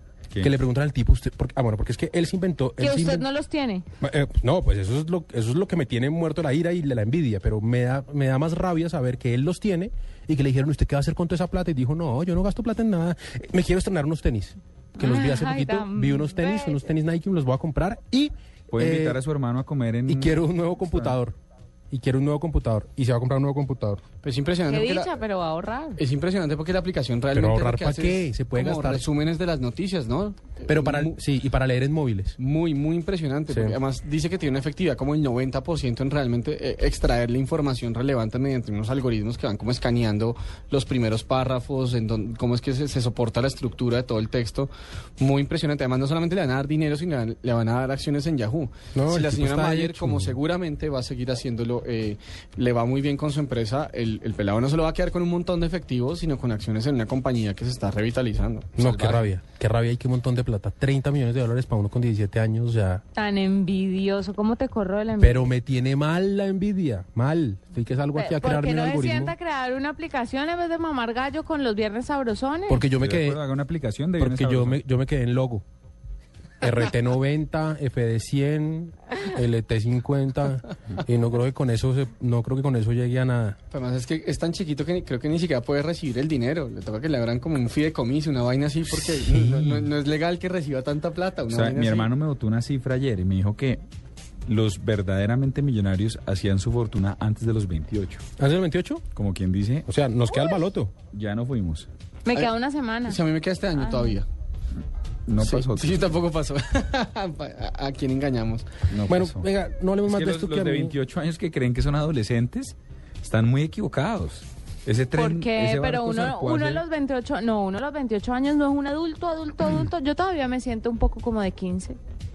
¿Qué? Que le preguntan al tipo, usted, porque- ah, bueno, porque es que él se inventó. él que se usted inven- no los tiene. Eh, pues no, pues eso es lo eso es lo que me tiene muerto la ira y la la envidia, pero me da me da más rabia saber que él los tiene y que le dijeron, "¿Usted qué va a hacer con toda esa plata?" y dijo, "No, yo no gasto plata en nada. Eh, Me quiero estrenar unos tenis." Que los vi hace Ay, poquito, tan vi unos tenis, bello. unos tenis Nike, me los voy a comprar y Puede eh, invitar a su hermano a comer en... y quiero un nuevo computador. Y quiero un nuevo computador y se va a comprar un nuevo computador. Pues es impresionante Qué porque la- dicha, pero va a ahorrar. Eh. Es impresionante porque la aplicación realmente... ahorrar lo que ¿pa' hace qué? es Se puede como gastar. resúmenes de las noticias, ¿no? Pero para Mu- sí, y para leer en móviles. Muy, muy impresionante. Sí. porque además dice que tiene una efectividad como el 90% en realmente eh, extraer la información relevante mediante unos algoritmos que van como escaneando los primeros párrafos, en don- cómo es que se, se soporta la estructura de todo el texto. Muy impresionante. Además, no solamente le van a dar dinero, sino le van- le van a dar acciones en Yahoo. No, si el la tipo señora está Mayer, hecho. como seguramente va a seguir haciéndolo, eh, le va muy bien con su empresa, el, el pelado no se lo va a quedar con un montón de efectivos, sino con acciones en una compañía que se está revitalizando. No, qué Salvaje. rabia. Qué rabia y qué montón de plata. 30 millones de dólares para uno con 17 años, o sea, Tan envidioso. ¿Cómo te corro de la envidia? Pero me tiene mal la envidia, mal. Estoy que salgo aquí a Pues, Eh, ¿Por crearme qué un no se algoritmo. sienta a crear una aplicación en vez de mamar gallo con los viernes sabrosones? Porque yo me Estoy de quedé, acuerdo, haga una aplicación de porque Viernes yo Sabroso. me, yo me quedé en logo. RT90, FD100, LT50 y no creo que con eso se- no creo que con eso llegue a nada. Además es que es tan chiquito que ni- creo que ni siquiera puede recibir el dinero. Le toca que le abran como un fideicomiso, una vaina así, porque no, no- no es legal que reciba tanta plata. O Una sea, vaina mi así. hermano me botó una cifra ayer y me dijo que los verdaderamente millonarios hacían su fortuna antes de los 28. ¿Hace el 28? Como quien dice, "Pues, O sea, nos queda el baloto. ya no fuimos. me queda una semana. Sí, a mí me queda este año todavía. No sí, pasó. Sí, tampoco pasó. ¿A, a quién engañamos? No bueno, pasó. venga, no hablemos Es más que de los, esto los que a de mí- 28 años que creen que son adolescentes están muy equivocados. Ese tren, ¿Por qué? ese Pero barco uno, zarpó uno a hace- los 28, no, uno a los 28 años no es un adulto, Mm. adulto, adulto. Yo todavía me siento un poco como de 15.